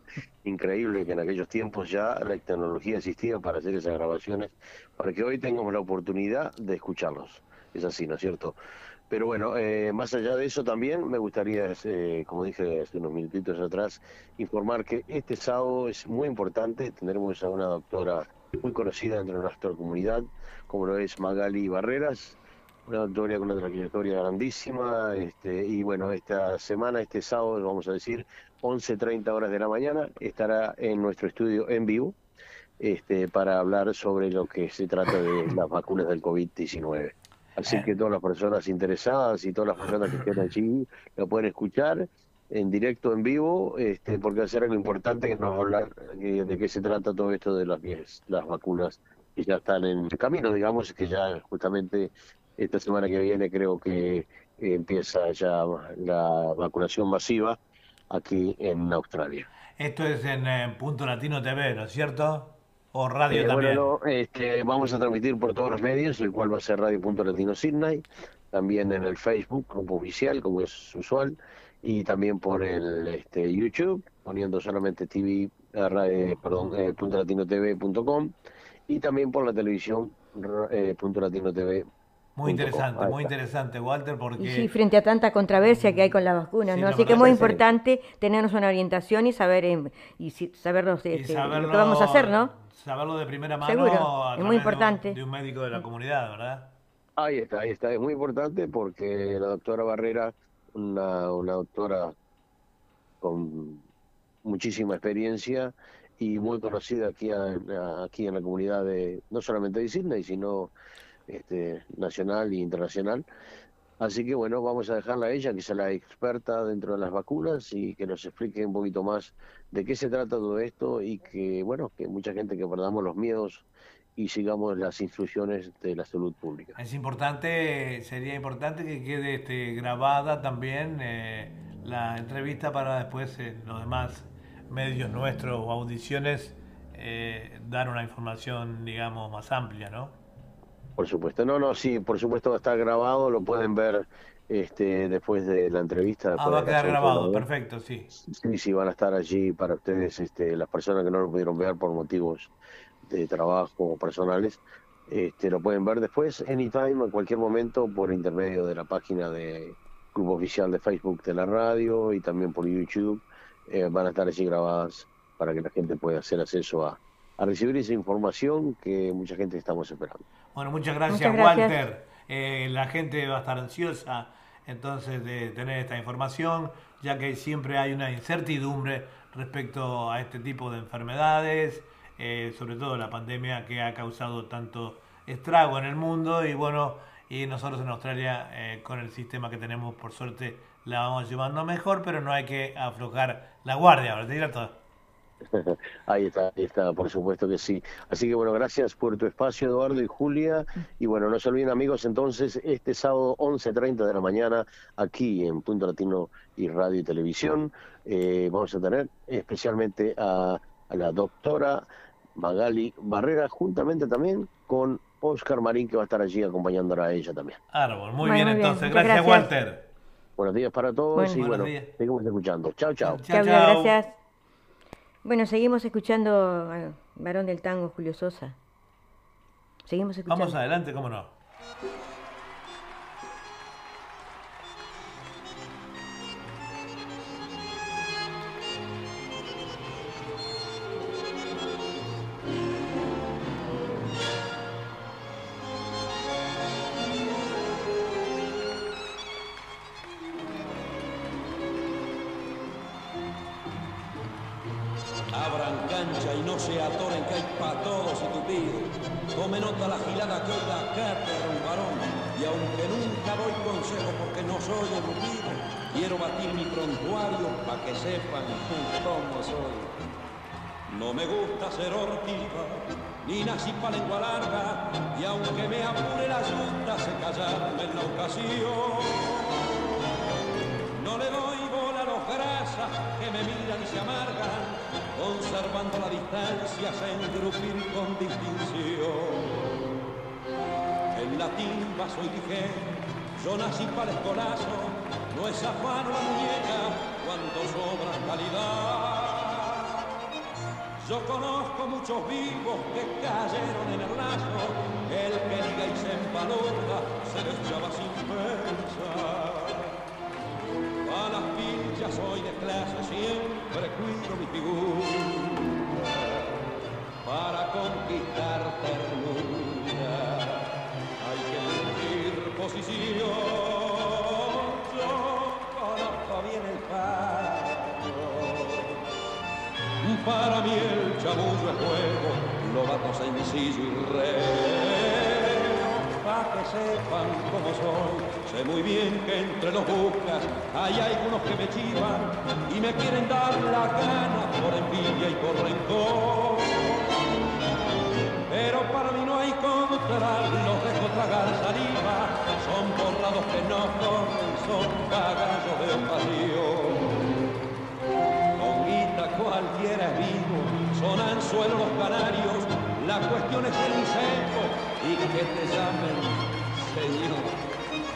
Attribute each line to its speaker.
Speaker 1: Increíble que en aquellos tiempos ya la tecnología existía para hacer esas grabaciones, para que hoy tengamos la oportunidad de escucharlos. Es así, ¿no es cierto? Pero bueno, eh, más allá de eso también me gustaría, como dije hace unos minutitos atrás, informar que este sábado es muy importante. Tendremos a una doctora muy conocida dentro de nuestra comunidad, como lo es Magali Barreras, una doctora con una trayectoria grandísima. Este, y bueno, esta semana, este sábado, vamos a decir, 11.30 horas de la mañana, estará en nuestro estudio en vivo este, para hablar sobre lo que se trata de las vacunas del COVID-19. Así
Speaker 2: Eh.
Speaker 1: que todas las personas interesadas y todas las personas que estén allí lo pueden escuchar en directo, en vivo, este, porque va a ser algo importante que nos va a hablar eh, de qué se trata todo esto de las, las vacunas que ya están en camino, digamos, que ya justamente esta semana que viene creo que empieza ya la vacunación masiva aquí en Australia.
Speaker 2: Esto es en eh, Punto Latino TV, ¿no es cierto? O radio
Speaker 1: Eh,
Speaker 2: también.
Speaker 1: bueno, no, este, vamos a transmitir por todos los medios, el cual va a ser Radio Punto Latino Sydney, también en el Facebook, grupo oficial, como es usual, y también por el este, YouTube, poniendo solamente TV, eh, eh, perdón, eh, punto latino TV punto com, y también por la televisión, eh, punto latino TV.
Speaker 2: Muy interesante, muy interesante, Walter,
Speaker 3: Y
Speaker 2: porque
Speaker 3: sí, frente a tanta controversia que hay con las vacunas,
Speaker 2: Sí,
Speaker 3: ¿no? Así que es muy importante tenernos una orientación y saber em, y sabernos
Speaker 2: y saberlo,
Speaker 3: lo que vamos a hacer, ¿no?
Speaker 2: Saberlo de primera mano
Speaker 3: Seguro,
Speaker 2: a
Speaker 3: es muy
Speaker 2: través de un-
Speaker 3: importante.
Speaker 2: De un, médico de la comunidad, ¿verdad?
Speaker 1: Ahí está, ahí está. Es muy importante porque la doctora Barrera, una, una doctora con muchísima experiencia y muy conocida aquí, en- aquí en la comunidad de no solamente de Sydney, sino este, nacional e internacional. Así que bueno, vamos a dejarla a ella, que es la experta dentro de las vacunas y que nos explique un poquito más de qué se trata todo esto y que bueno, que mucha gente que perdamos los miedos y sigamos las instrucciones de la salud pública.
Speaker 2: Es importante, sería importante que quede este, grabada también eh, la entrevista para después en los demás medios nuestros o audiciones eh, dar una información, digamos, más amplia, ¿no?
Speaker 1: Por supuesto, no, no, sí, por supuesto va a estar grabado, lo pueden ver este, después de la entrevista.
Speaker 2: Ah, va a quedar grabado, perfecto, sí.
Speaker 1: Sí, sí, van a estar allí para ustedes, este, las personas que no lo pudieron ver por motivos de trabajo o personales, este, lo pueden ver después, anytime, en cualquier momento, por intermedio de la página de grupo oficial de Facebook de la radio y también por YouTube. eh, van a estar allí grabadas para que la gente pueda hacer acceso a, a recibir esa información que mucha gente estamos esperando.
Speaker 2: Bueno, muchas gracias,
Speaker 3: Muchas gracias.
Speaker 2: Walter. Eh, la gente va a estar ansiosa entonces de tener esta información, ya que siempre hay una incertidumbre respecto a este tipo de enfermedades, eh, sobre todo la pandemia que ha causado tanto estrago en el mundo y bueno, y nosotros en Australia eh, con el sistema que tenemos por suerte la vamos llevando mejor, pero no hay que aflojar la guardia, ¿verdad?
Speaker 1: Ahí está, ahí está, por supuesto que sí. Así que bueno, gracias por tu espacio, Eduardo y Julia. Y bueno, no se olviden amigos, entonces este sábado 11.30 de la mañana, aquí en Punto Latino y Radio y Televisión, eh, vamos a tener especialmente a, a la doctora Magali Barrera, juntamente también con Oscar Marín, que va a estar allí acompañándola a ella también.
Speaker 2: Árbol, muy bien entonces, gracias,
Speaker 3: gracias.
Speaker 2: Walter.
Speaker 1: Buenos días para todos
Speaker 3: Bueno.
Speaker 1: y bueno,
Speaker 2: días.
Speaker 1: seguimos escuchando. Chao, chao.
Speaker 2: Chao,
Speaker 3: Chao,
Speaker 2: chao.
Speaker 3: gracias. Bueno, seguimos escuchando al varón del tango, Julio Sosa. Seguimos escuchando.
Speaker 2: Vamos adelante, cómo no.
Speaker 4: Y no se atoren que hay pa' todos y tupido. Tome nota la gilada que hoy la cátedra un varón. Y aunque nunca doy consejo porque no soy erudido, quiero batir mi prontuario pa' que sepan cómo soy. No me gusta ser hortiva, ni nací pa' lengua larga, y aunque me apure la yunta, sé callarme en la ocasión. En la timba soy ligero, yo nací para el escolazo, no es afano la muñeca cuando sobra calidad. Yo conozco muchos vivos que cayeron en el lazo, el que diga y se empalorda se les llama sin pensar. A las pinchas soy de clase, siempre cuido mi figura para conquistar ternura. Hay que elegir posición. Yo conozco bien el paso. Para mí el chamullo es juego, lo bato sencillo y reo. Pa' que sepan cómo soy. Sé muy bien que entre los buscas hay algunos que me chivan y me quieren dar la gana por envidia y por rencor. Pero para mí no hay contra, los dejo tragar saliva, son borrados que no corren, son cagallos de ocasión. Con guita cualquiera vivo, son anzuelos los canarios, la cuestión es el incendio y que te llamen señor.